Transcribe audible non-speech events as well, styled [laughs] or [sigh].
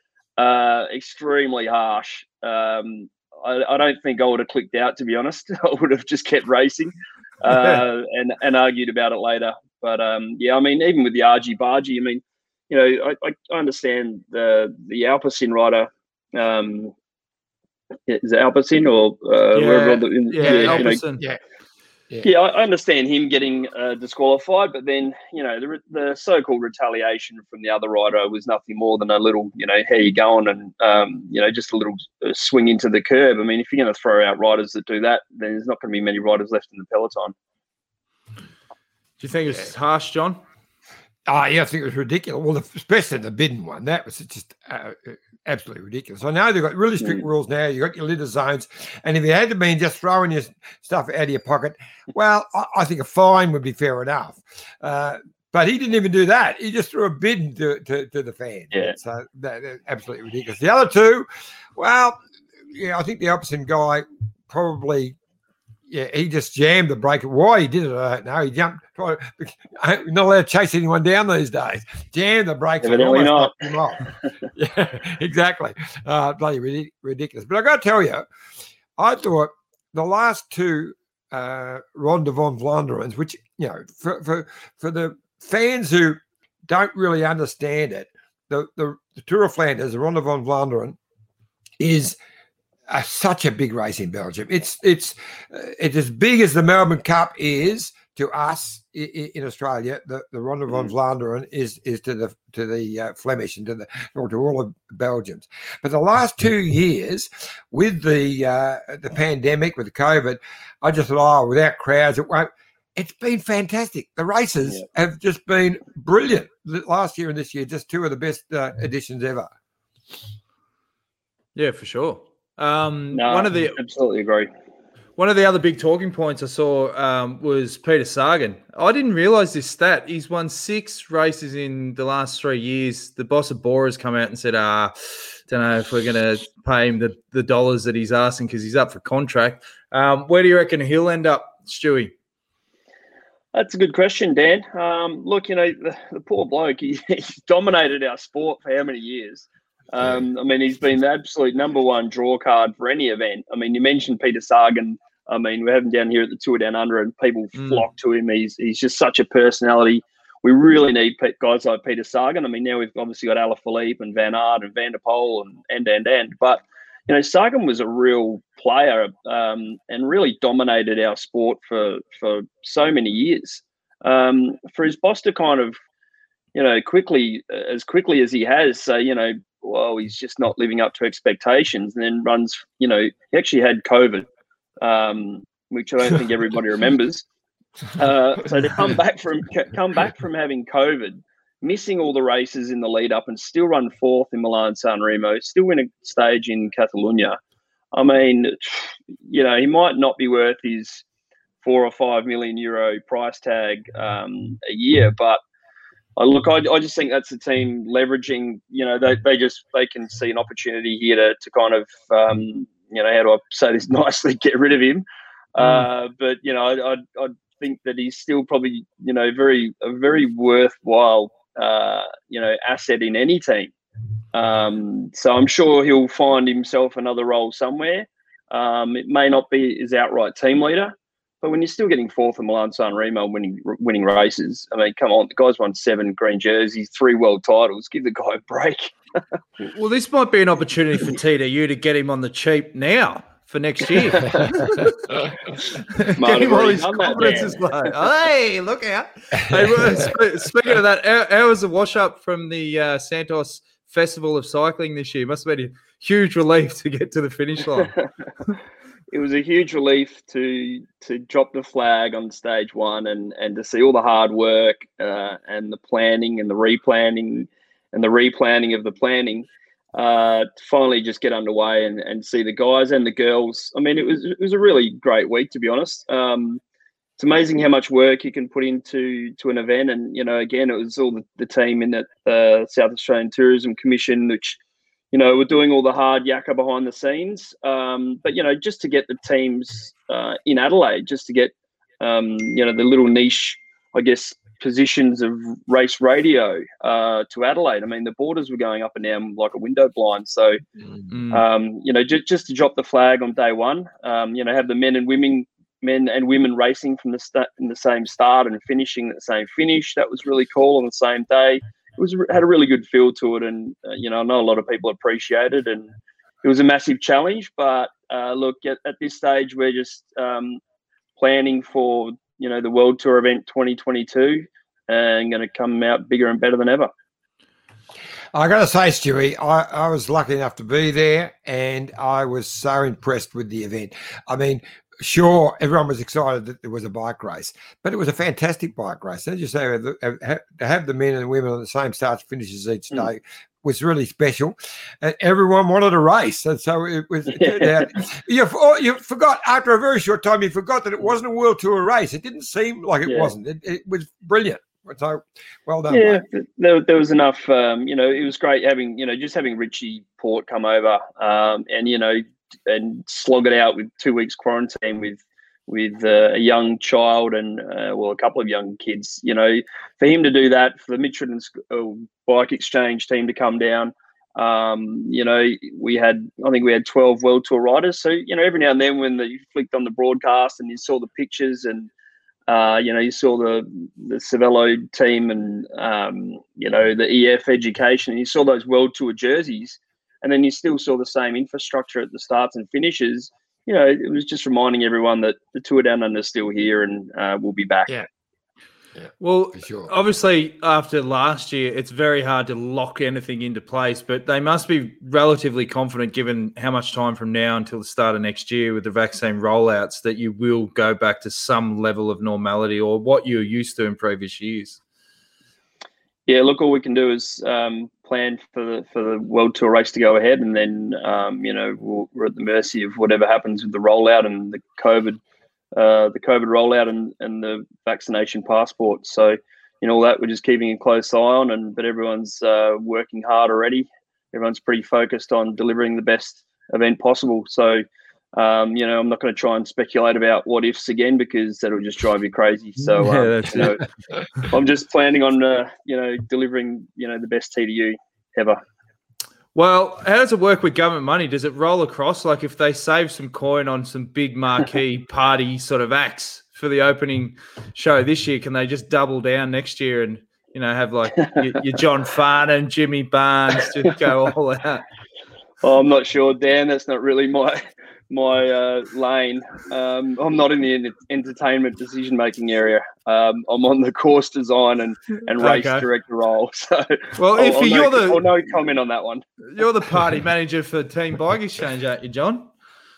uh, extremely harsh. Um, I, I, don't think I would have clicked out to be honest. [laughs] I would have just kept racing uh, [laughs] and and argued about it later. But um, yeah, I mean, even with the argy bargy, I mean you know, I, I understand the the Alpecin rider. Um, is it Alpecin or uh, yeah, wherever? The, yeah, yeah, Alpecin. yeah. Yeah. yeah, I understand him getting uh, disqualified, but then you know the, the so-called retaliation from the other rider was nothing more than a little, you know, how you going, and um, you know, just a little uh, swing into the curb. I mean, if you're going to throw out riders that do that, then there's not going to be many riders left in the peloton. Do you think it's harsh, John? Oh, yeah, I think it was ridiculous. Well, especially the bidon one, that was just uh, absolutely ridiculous. I know they've got really strict mm. rules now. You've got your litter zones, and if you had to be just throwing your stuff out of your pocket, well, I, I think a fine would be fair enough. Uh, but he didn't even do that. He just threw a bid to, to, to the fan. Yeah. So that, that's absolutely ridiculous. The other two, well, yeah, I think the opposite guy probably yeah, he just jammed the brake. Why he did it, I don't know. He jumped. Tried, [laughs] not allowed to chase anyone down these days. Jammed the brakes. Evidently not. Him off. [laughs] yeah, exactly. Uh, bloody ridiculous. But I got to tell you, I thought the last two uh, Ronde van Vlaanderen, which you know, for for for the fans who don't really understand it, the, the, the Tour of Flanders, the Ronde van Vlaanderen, is a, such a big race in Belgium. It's it's uh, it's as big as the Melbourne Cup is to us in, in Australia. The, the Ronde van Vlaanderen is is to the to the uh, Flemish and to the or to all of Belgians. But the last two years, with the uh, the pandemic, with the COVID, I just thought, oh, without crowds, it won't. It's been fantastic. The races yeah. have just been brilliant. Last year and this year, just two of the best uh, editions ever. Yeah, for sure. Um, no, one of the absolutely agree. One of the other big talking points I saw um, was Peter Sagan. I didn't realize this stat. He's won six races in the last three years. The boss of Bora has come out and said, "Ah, don't know if we're going to pay him the, the dollars that he's asking because he's up for contract." Um, where do you reckon he'll end up, Stewie? That's a good question, Dan. Um, look, you know, the, the poor bloke, he, [laughs] he's dominated our sport for how many years? Um, I mean, he's been the absolute number one draw card for any event. I mean, you mentioned Peter Sagan. I mean, we have him down here at the Tour Down Under, and people mm. flock to him. He's he's just such a personality. We really need guys like Peter Sagan. I mean, now we've obviously got Alaphilippe and Van Aert and Van der Poel and and and and. But you know, Sagan was a real player um, and really dominated our sport for for so many years. Um, for his boss to kind of, you know, quickly as quickly as he has, say, you know, well, he's just not living up to expectations, and then runs. You know, he actually had COVID, um, which I don't think everybody [laughs] remembers. [laughs] Uh, so to come back from come back from having COVID, missing all the races in the lead up, and still run fourth in Milan San Remo, still win a stage in Catalonia. I mean, you know, he might not be worth his four or five million euro price tag um, a year, but look, I, I just think that's the team leveraging. You know, they, they just they can see an opportunity here to to kind of um, you know how do I say this [laughs] nicely, get rid of him. Mm. Uh, but you know, I, I, I think that he's still probably you know very a very worthwhile uh, you know asset in any team. Um, so I'm sure he'll find himself another role somewhere. Um, it may not be his outright team leader, but when you're still getting fourth in Milan San Remo winning winning races, I mean, come on, the guy's won seven green jerseys, three world titles. Give the guy a break. [laughs] well, this might be an opportunity for TDU to get him on the cheap now for next year. [laughs] get him all his confidence Hey, look out! Hey, [laughs] speaking of that, how, how was the wash up from the uh, Santos Festival of Cycling this year? Must have been a huge relief to get to the finish line it was a huge relief to to drop the flag on stage one and and to see all the hard work uh, and the planning and the replanning and the replanning of the planning uh, to finally just get underway and, and see the guys and the girls. I mean, it was it was a really great week to be honest. Um, it's amazing how much work you can put into to an event, and you know, again, it was all the, the team in that uh, South Australian Tourism Commission, which you know, we're doing all the hard yakka behind the scenes. Um, but you know, just to get the teams uh, in Adelaide, just to get um, you know the little niche, I guess, positions of race radio uh, to Adelaide. I mean, the borders were going up and down like a window blind. So, mm-hmm. um, you know, just, just to drop the flag on day one, um, you know, have the men and women, men and women racing from the st- in the same start and finishing at the same finish. That was really cool on the same day it was had a really good feel to it, and uh, you know I know a lot of people appreciate it, and it was a massive challenge. But uh, look, at, at, this stage, we're just um, planning for you know the World Tour event 2022, and going to come out bigger and better than ever. I got to say, Stewie, I, I was lucky enough to be there, and I was so impressed with the event. I mean, sure, everyone was excited that there was a bike race, but it was a fantastic bike race. As you say, to have the men and women on the same starts finishes each mm. day mm. was really special, and everyone wanted a race, and so it was. [laughs] you, you forgot after a very short time, you forgot that it wasn't a world tour race. It didn't seem like it yeah. wasn't. It, it, was brilliant. So well done. Yeah, there, there, was enough. Um, you know, it was great having you know just having Richie Porte come over, um, and you know and slog it out with two weeks quarantine with with uh, a young child and uh, well a couple of young kids you know for him to do that for the Mitchelton uh, bike exchange team to come down um, you know we had i think we had 12 world tour riders so you know every now and then when the, you flicked on the broadcast and you saw the pictures and Uh, you know, you saw the the Cervelo team and um, you know the EF education. And You saw those World Tour jerseys, and then you still saw the same infrastructure at the starts and finishes. You know, it was just reminding everyone that the Tour Down Under is still here and uh, we'll be back. Yeah. Well, sure. obviously, after last year, it's very hard to lock anything into place, but they must be relatively confident given how much time from now until the start of next year with the vaccine rollouts that you will go back to some level of normality or what you're used to in previous years. Yeah, look, all we can do is um, plan for the for the World Tour race to go ahead, and then um, you know we we are at the mercy of whatever happens with the rollout and the COVID uh, the COVID rollout and, and the vaccination passport. So, you know, all that we're just keeping a close eye on. And but everyone's uh, working hard already. Everyone's pretty focused on delivering the best event possible. So, um, you know, I'm not going to try and speculate about what ifs again because that'll just drive you crazy. So, [laughs] Yeah, um, that's you know, [laughs] I'm just planning on, uh, you know, delivering, you know, the best TDU ever. Well, how does it work with government money? Does it roll across? Like if they save some coin on some big marquee [laughs] party sort of acts for the opening show this year, can they just double down next year and you know have like your, your John Farnham, Jimmy Barnes, just go all out? Oh, I'm not sure, Dan. That's not really my my uh, lane. Um, I'm not in the entertainment decision making area. Um, I'm on the course design and, and race Okay. director role. [laughs] So, Well, I'll- if I'll you're no, the- I'll no comment on that one. You're the party manager for Team Bike Exchange, aren't you, John?